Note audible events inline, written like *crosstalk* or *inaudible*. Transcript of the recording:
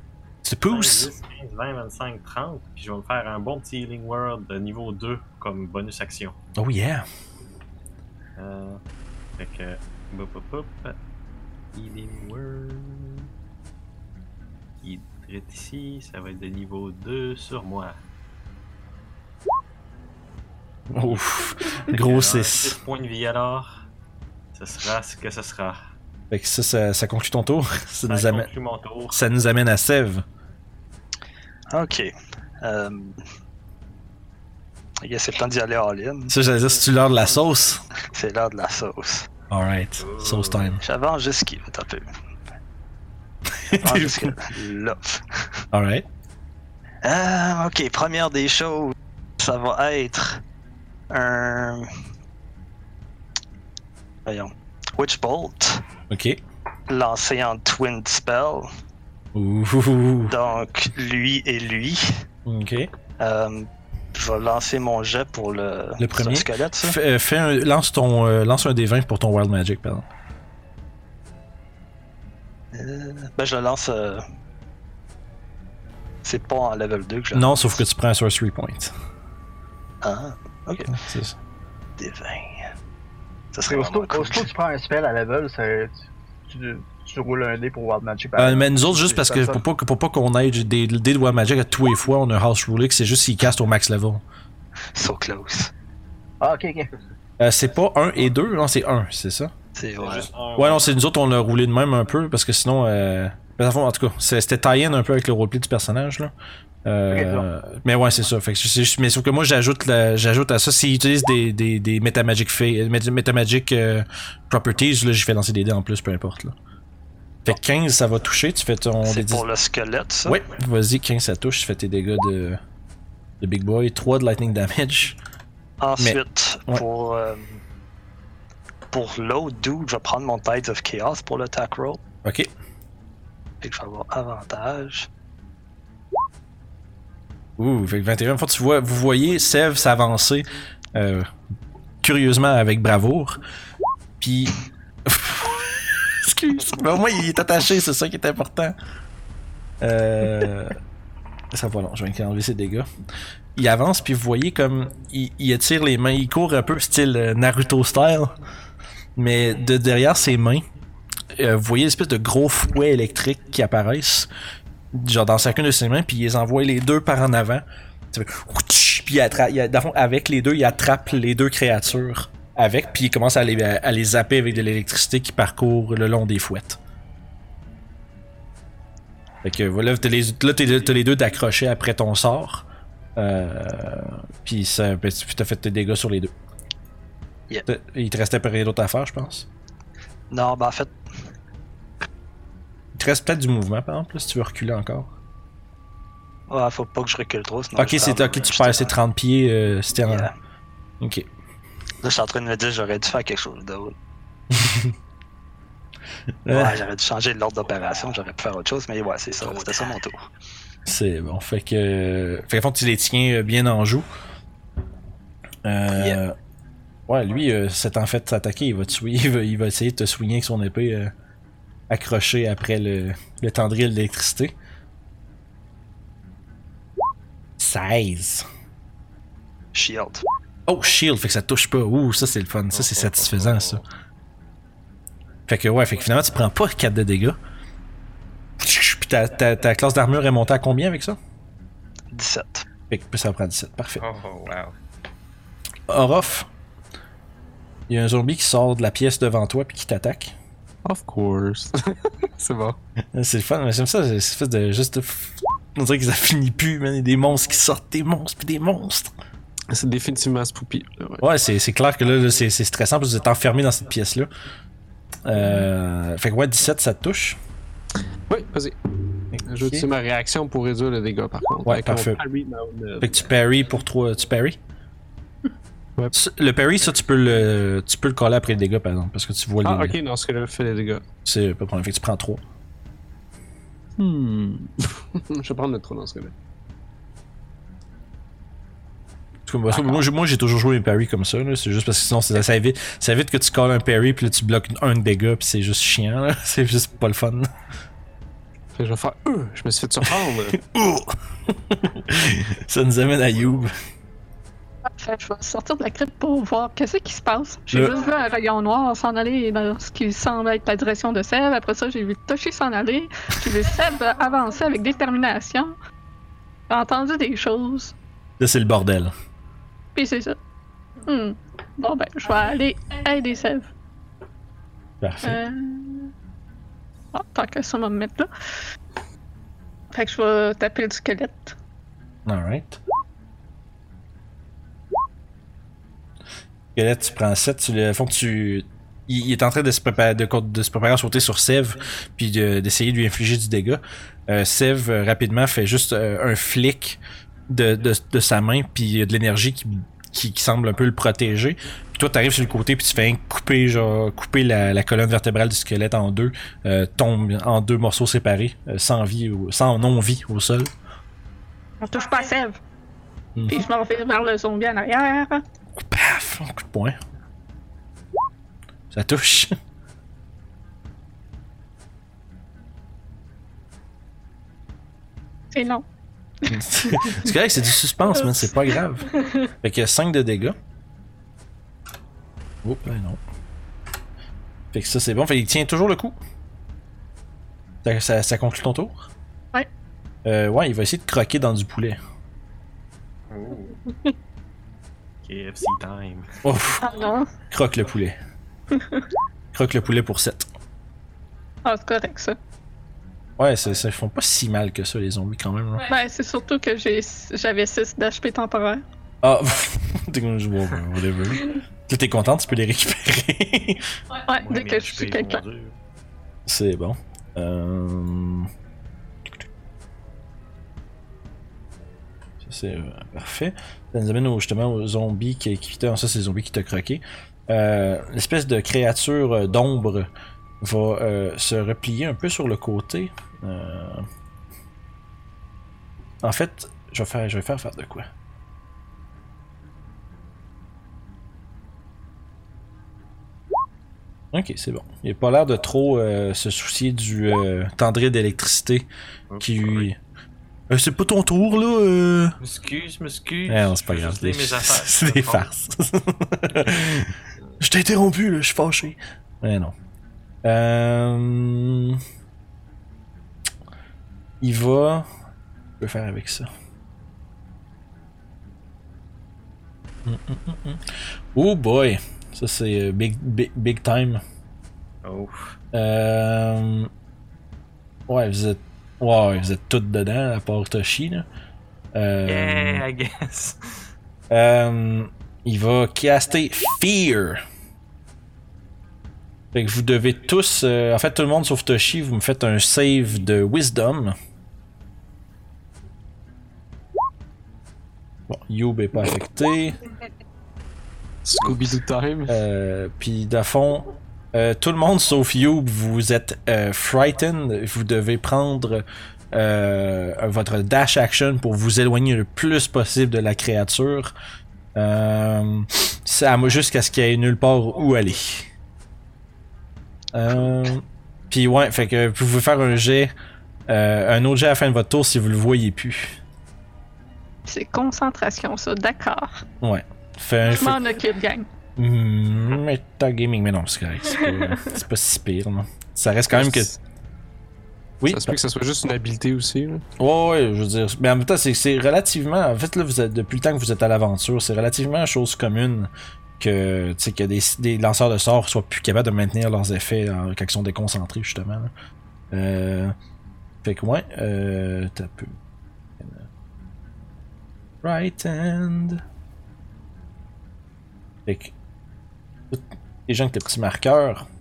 Tu 5, pousses. 10, 15, 20, 25, 30. Puis je vais me faire un bon petit Healing World de niveau 2 comme bonus action. Oh yeah. Euh, fait que. Bop, bop, bop. Healing World. Qui est ici. Ça va être de niveau 2 sur moi. *laughs* Ouf. Gros Alors, 6. 6 points de vie alors. Ce sera ce que ce sera. Fait que ça, ça, ça conclut ton tour. *laughs* Ça nous Ça amène, conclut mon tour. ça nous amène à Sève. Ok. Euh... ok, c'est le temps d'y aller all-in. Ça, j'allais dire, si tu l'heure de la sauce. C'est l'heure de la sauce. Alright. Euh, Sauce time. J'avance jusqu'y. Attends un peu. J'avance *laughs* jusqu'à Ah, là. Alright. Ah, ok, première des choses, ça va être un. Voyons. Witch Bolt, Ok. lancé en Twin Spell. Ouh. Donc, lui et lui. Ok. Euh, je vais lancer mon jet pour le, Le premier. c'est un squelette, ça. Fais- euh, fais un- lance, ton, euh, lance un D20 pour ton Wild Magic, pardon. Euh, ben, je le lance. euh, C'est pas en level 2 que je le Non, sauf que tu prends un sorcery point. Ah, C'est ça. des 20. Ça C'est serait aussitôt, vraiment cool. aussitôt que tu prends un spell à level, c'est- tu, tu- tu roules un dé pour Wild Magic. Ben, Euh, mais nous autres, juste parce que Ça, ça. pour pas, que- pour pas qu'on aille des, des doigts magiques à tous les fois, on a House Rule que c'est juste s'ils castent au max level. *laughs* So close. Ah, ok, ok. Euh, c'est pas 1 et 2, non, c'est 1, c'est ça? C'est C'est vrai. juste un. Ouais, non, c'est nous autres, on l'a roulé de même un peu, parce que sinon. Euh... Mais dans le fond, en tout cas, c'est- c'était tie-in un peu avec le roleplay du personnage, là. Euh, mais ouais, c'est ça. Fait que c'est juste- mais sauf que moi, j'ajoute la- j'ajoute à ça, s'ils utilisent des, des, des Metamagic, fa- euh, Met- Metamagic, euh, Properties, là, j'y fais lancer des dés en plus, peu importe. Là. Fait que 15, ça va toucher. Tu fais ton. C'est dé- pour le squelette, ça? Oui, vas-y, 15 ça touche, tu fais tes dégâts de, de Big Boy, 3 de Lightning Damage. Ensuite, Mais- ouais. pour, euh, pour l'autre dude, je vais prendre mon Tides of Chaos pour le tack roll. Ok, Fait que je vais avoir avantage. ouh, fait que 21, fois tu vois, vous voyez Sev s'avancer, euh, curieusement avec bravoure, puis... *laughs* Excuse, mais au moins il est attaché, c'est ça qui est important. Euh... Ça va long, je vais enlever ses dégâts. Il avance, puis vous voyez comme il, il étire les mains, il court un peu style euh, Naruto style, mais de derrière ses mains, euh, vous voyez l'espèce de gros fouet électrique qui apparaissent, genre dans chacune de ses mains, puis il les envoie les deux par en avant. Ça fait Ouch Puis il attra- il a- dans le fond, avec les deux, il attrape les deux créatures avec, puis il commence à les, à, à les zapper avec de l'électricité qui parcourt le long des fouettes. Fait que voilà, t'as les, là, t'as t'as les deux d'accrocher après ton sort. Euh, puis ça, ben, tu- t'as fait tes dégâts sur les deux. Yeah. T'as- Il te restait pas rien d'autre à faire, je pense. Non, ben en fait, Il te reste peut-être du mouvement, par exemple, là, si tu veux reculer encore. ouais, faut pas que je recule trop. Sinon ok, je c'est perds- ok, tu je perds perds- ces 30 pieds, euh, c'était en- Yeah. Ok. Là, je suis en train de me dire, j'aurais dû faire quelque chose d'autre. Euh, Ouais, j'aurais dû changer l'ordre d'opération, j'aurais pu faire autre chose, mais ouais, c'est ça, c'était ça mon tour. C'est bon, fait que. Fait qu'à fond, tu les tiens euh, bien en joue. Euh, Yeah. Ouais, lui, euh, c'est en fait s'attaquer, il va te swing- *laughs* il va, il va essayer de te soigner avec son épée euh, accrochée après le, le tendril d'électricité. 16. Shield. Oh, shield, fait que ça touche pas. Ouh, ça c'est le fun, ça c'est satisfaisant ça. Fait que ouais, fait que finalement tu prends pas 4 de dégâts. Puis ta, ta- ta classe d'armure est montée à combien avec ça? 17. Fait que ça prend 17, parfait. Oh, oh, wow. Orof, il y a un zombie qui sort de la pièce devant toi puis qui t'attaque. Of course. c'est bon. C'est le fun, mais j'aime ça, c'est fait de juste. On dirait que ça finit plus, man. Il y a des monstres qui sortent, des monstres puis des monstres. C'est définitivement Spoopy. là, ouais. Ouais, c'est c'est clair que là, là, c'est c'est stressant parce que vous êtes enfermé dans cette pièce-là. Euh, fait que ouais, 17, ça te touche. Oui, vas-y. Je vais utiliser ma réaction pour réduire le dégât, par contre. Ouais, Avec mon parfait. parry round, euh, Fait que tu parries pour 3. Tu parries? Hmm. Ouais. Ça- Le parry, ça, tu peux le, tu peux le coller après les dégâts, par exemple, parce que tu vois Ah, les. ok, non, ce que là fait les dégâts. *laughs* C'est pas de problème. Fait que tu prends 3. Hmm. je vais prendre le trou dans ce cas-là. Parce que moi, moi, j'ai- moi, j'ai toujours joué mes parries comme ça. là. C'est juste parce que sinon, c'est ça évite, ça évite que tu colles un parry puis là, tu bloques un dégât puis c'est juste chiant. là. *laughs* C'est juste pas le fun. Fait que je vais faire. Euh, je me suis *laughs* fait surprendre. Ouh! ça nous amène à Youb. Fait que je vais sortir de la crypte pour voir qu'est-ce qui se passe. J'ai Le- juste vu un rayon noir s'en aller dans ce qui semble être la direction de Seb. Après ça, j'ai vu Toshi s'en aller. J'ai vu Seb *laughs* avancer avec détermination. J'ai entendu des choses. Là, c'est le bordel. Puis c'est ça. Hmm. Bon ben, je vais aller aider Seb. Parfait. Euh... Ah, tant que ça va me mettre là. Fait que je vais taper le squelette. Alright. Et là, tu prends 7, tu le fond, tu. Il, il est en train de se préparer, de, de se préparer à sauter sur Sev, puis de- d'essayer de, lui infliger du dégât. Euh, Sev, euh, rapidement, fait juste euh, un flic de, de- de sa main, puis il y a de l'énergie qui, qui, qui semble un peu le protéger. Puis toi, t'arrives sur le côté, puis tu fais un couper, genre, couper la, la colonne vertébrale du squelette en deux, euh, tombe en deux morceaux séparés, euh, sans vie, ou- sans non-vie au sol. On touche pas à Seb. Hmm. Puis je m'en vais vers le zombie en arrière. Paf! Un coup de poing. Ça touche. C'est long. *laughs* c'est correct, c'est du suspense, mais c'est pas grave. Fait que 5 de dégâts. Oups, ben non. Fait que ça, c'est bon. Fait qu'il tient toujours le coup. Ça, ça- ça conclut ton tour? Ouais. Euh, ouais, il va essayer de croquer dans du poulet. Oh. KFC time. Ouf, Ah non. croque le poulet. croque le poulet pour 7. Ah, c'est correct, ça. Ouais, ça, ça font pas si mal que ça, les zombies, quand même. là. Ben, c'est surtout que j'ai- j'avais 6 d'HP temporaire. Ah, *laughs* t'es comme, je vois, whatever. Là, t'es contente, tu peux les récupérer. *laughs* Ouais, Ouais, mais dès que je je suis paye, mon quelqu'un. Dieu. C'est bon. Euh... Ça, c'est euh, parfait. Ça nous amène au- justement aux zombies qui, qui t'ont- Ça, c'est les zombies qui t'ont croqué. Euh, L'espèce de créature euh, d'ombre va euh, se replier un peu sur le côté. Euh, En fait, je vais faire, je vais faire, faire de quoi Ok, c'est bon. Il n'a pas l'air de trop euh, se soucier du euh, tendril d'électricité Oh, qui oui. lui. Euh, c'est pas ton tour là euh... M'excuse, m'excuse. Eh non, c'est pas Je grave. fais des- *laughs* mes affaires. C'est des farces. *laughs* je t'ai interrompu, là, je suis fâché. Mais non. Euh... Il va. Je peux faire avec ça. Hum, hum, hum, hum. Oh boy! Ça, c'est euh, big, big, big time. Oh. Euh... Ouais, vous êtes. Ouais, vous êtes toutes dedans, à part Toshi, là. Euh... Yeah, I guess. *laughs* Euh, il va caster Fear. Fait que vous devez tous, euh, en fait tout le monde sauf Toshi, vous me faites un save de Wisdom. Bon, Youb est pas affecté. Scooby-Doo time. Euh, Puis d'à fond, euh, tout le monde sauf Youb, vous êtes euh, frightened. Vous devez prendre euh, votre dash action pour vous éloigner le plus possible de la créature. Euh, c'est à moi jusqu'à ce qu'il y ait nulle part où aller. Euh, Puis ouais, fait que vous pouvez faire un jet, euh, un autre jet à la fin de votre tour si vous le voyez plus. C'est concentration, ça. D'accord. Fait un, Je m'en occupe, gang. Hmm, Metagaming, mais non, c'est correct. C'est pas, c'est pas si pire, non. Ça reste quand même que. Oui, Ça se peut que ça soit juste une habilité aussi. là. ouais, ouais, je veux dire. Mais en même temps, c'est- c'est relativement. En fait, là, vous êtes, depuis le temps que vous êtes à l'aventure, c'est relativement chose commune que, tu sais, que des, des lanceurs de sorts soient plus capables de maintenir leurs effets en- quand ils sont déconcentrés, justement. là. Euh, fait que, ouais, euh, t'as peu. Right hand. Fait que. Les gens avec le petit marqueur.